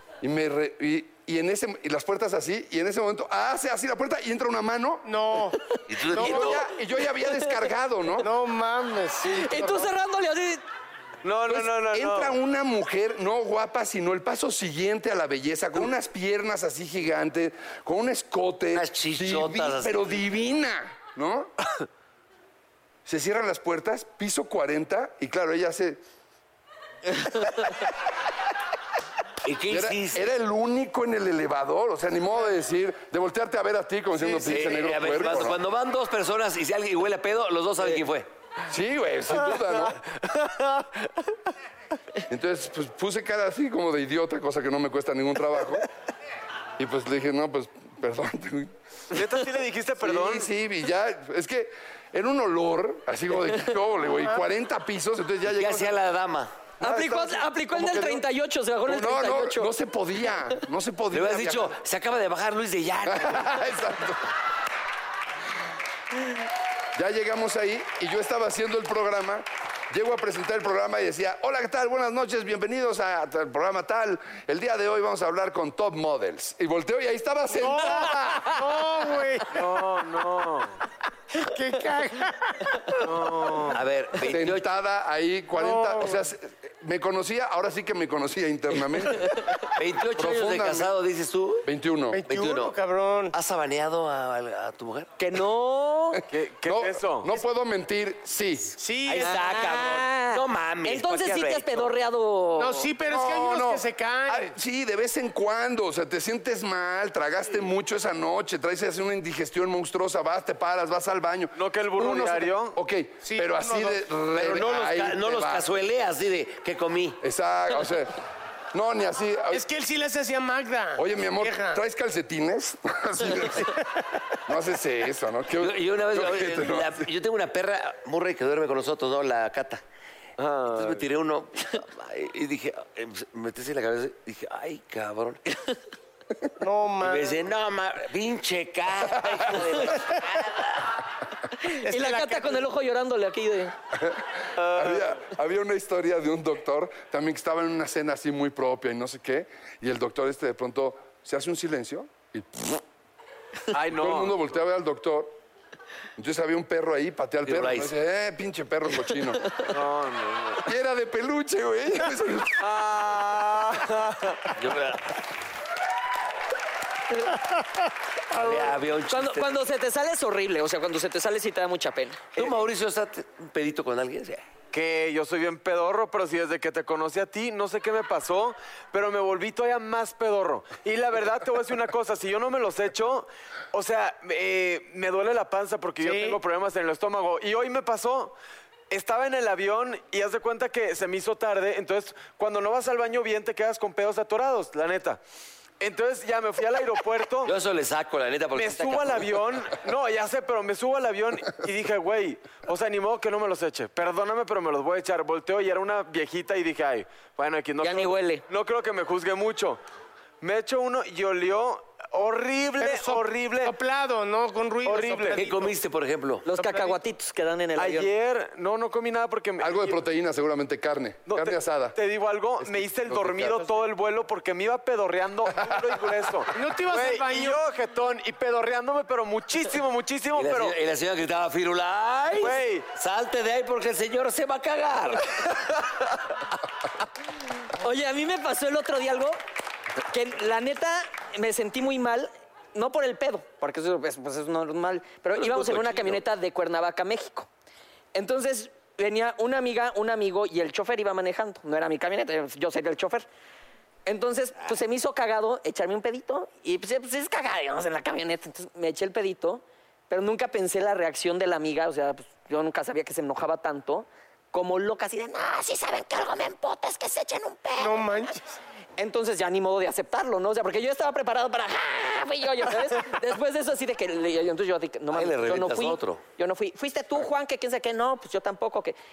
Y, me re- y- y en ese, y las puertas así, y en ese momento hace así la puerta y entra una mano. No, Y tú, y Y tú- yo ya, y yo ya había descargado, ¿no? no mames. Y tú cerrándole así. No, no, Pues, no, no. entra no. una mujer, no guapa, sino el paso siguiente a la belleza, con unas piernas así gigantes, con un escote. Unas chichotas divi- así. Pero divina, ¿no? Se cierran las puertas, piso 40, y claro, ella hace. ¿Y qué Era, hiciste? era el único en el elevador, o sea, ni modo de decir, de voltearte a ver a ti como siendo Sí, pinche negro Eh, a ver, puerco, cuando, ¿no? cuando van dos personas y si alguien huele a pedo, los dos saben quién fue. Sí, güey, sin duda, ¿no? Entonces, pues puse cara así como de idiota, cosa que no me cuesta ningún trabajo. Y pues le dije, no, pues perdón. güey". ¿Neta sí le dijiste perdón? Sí, sí, y ya, es que era un olor, así como de, ¿qué ole, güey? 40 pisos, entonces ya ¿Qué llegamos. hacía la dama? Aplicó, estaba- aplicó el como del que no- 38, se bajó en el No, no, 38. no se podía, no se podía. Le hubieras dicho, viajar. se acaba de bajar Luis de Llano. Exacto. Ya llegamos ahí y yo estaba haciendo el programa. Llego a presentar el programa y decía, hola, ¿qué tal? Buenas noches, bienvenidos a- al programa tal. El día de hoy vamos a hablar con Top Models. Y volteo y ahí estaba sentada. No, güey. No, no. Qué caga. A ver, 28. Sentada ahí, 40... O sea, se- me conocía, ahora sí que me conocía internamente. 28 años de Profundamente. casado, dices tú. 21. 21, cabrón. ¿Has abaneado a, a- a tu mujer? Que no. ¿Qué, qué No, es eso? no puedo mentir, sí. Sí, ah. Ahí es- está, cabrón. No mames. ¿por qué Entonces sí te habré has hecho? pedorreado. No, sí, pero es que hay No, unos no. que se caen. Ay, sí, de vez en cuando. O sea, te sientes mal, tragaste mucho esa noche, traes así una indigestión monstruosa, vas, te paras, vas al baño. ¿No que el burro Uno se- diario? Ok, Sí, pero uno, así dos. de... Pero no los, ahí ca- no te los va. cazueleas, así de que comí. Exacto, o sea... No, ni así. Es que él sí las hacía Magda. Oye, mi amor, Vieja. ¿traes calcetines? Así de- no haces eso, ¿no? Qué- Yo, yo una vez, qué ojete, ¿no? la- yo tengo una perra, Murray, que duerme con nosotros, ¿no? La cata. Entonces Ah. me tiré uno y dije, eh, me metí así en la cabeza y dije, ay, cabrón. No Y me mames. dice, no, ma, pinche cata, hijo de la Es y que la cata con el ojo llorándole aquí de. había, había una historia de un doctor también que estaba en una cena así muy propia y no sé qué, y el doctor este de pronto se hace un silencio y Ay, Todo el mundo no. volteaba a ver al doctor. Entonces había un perro ahí, patea al Y perro. Y Rice. dice, eh, pinche perro cochino. Y era de peluche, güey. Yo me- había, había un chiste. Cuando, cuando se te sale es horrible, o sea, cuando se te sale sí te da mucha pena. ¿Tú, Mauricio, estás un pedito con alguien? Sí. Que yo soy bien pedorro, pero si desde que te conocí a ti, no sé qué me pasó, pero me volví todavía más pedorro. Y la verdad, te voy a decir una cosa, si yo no me los echo, o sea, eh, me duele la panza porque yo Sí. tengo problemas en el estómago. Y hoy me pasó, estaba en el avión y haz de cuenta que se me hizo tarde, entonces cuando no vas al baño bien te quedas con pedos atorados, la neta. Entonces ya me fui al aeropuerto. Yo eso le saco, la neta, porque... Me está subo al cabrón. avión, no, ya sé, pero me subo al avión y dije, güey, o sea, ni modo que no me los eche. Perdóname, pero me los voy a echar. Volteo y era una viejita y dije, ay, bueno, aquí no. Ya creo- ni huele. No creo que me juzgue mucho. Me echo uno y olió horrible, Pero so- horrible. Soplado, ¿no? Con ruido. Horrible. ¿Qué sopladito. comiste, por ejemplo? Los cacahuatitos que dan en el avión. Ayer, no, no comí nada porque... me- Algo de proteína, seguramente carne. No, carne te, asada. Te digo algo, me hice el lo que dormido quieras. todo el vuelo porque me iba pedorreando duro y grueso. No te ibas Güey, al baño. Y yo, jetón, y pedorreándome, pero muchísimo, muchísimo, Y la, pero... señora, y la señora gritaba, Firula, ¡ay! Güey. Salte de ahí porque el señor se va a cagar. Oye, a mí me pasó el otro día algo que la neta me sentí muy mal, no por el pedo, porque eso es, pues, es normal, pero íbamos en una camioneta de Cuernavaca, México. Entonces venía una amiga, un amigo y el chofer iba manejando. No era mi camioneta, yo sería el chofer. Entonces, pues se me hizo cagado echarme un pedito y pues, pues, es cagado, digamos, en la camioneta. Entonces me eché el pedito, pero nunca pensé la reacción de la amiga, o sea, pues, yo nunca sabía que se enojaba tanto, como loca así de, no, si saben que algo me empota es que se echen un pedo. No manches. Entonces ya ni modo de aceptarlo, ¿no? O sea, porque yo estaba preparado para, ¡ah! Fui yo, yo, ¿sabes? Después de eso, así de que. le- yo- Entonces yo dije, no Ahí mames, le yo no reventas fui. otro. Yo no fui. Fuiste tú, Juan, que quién sabe qué. No, pues yo tampoco, que.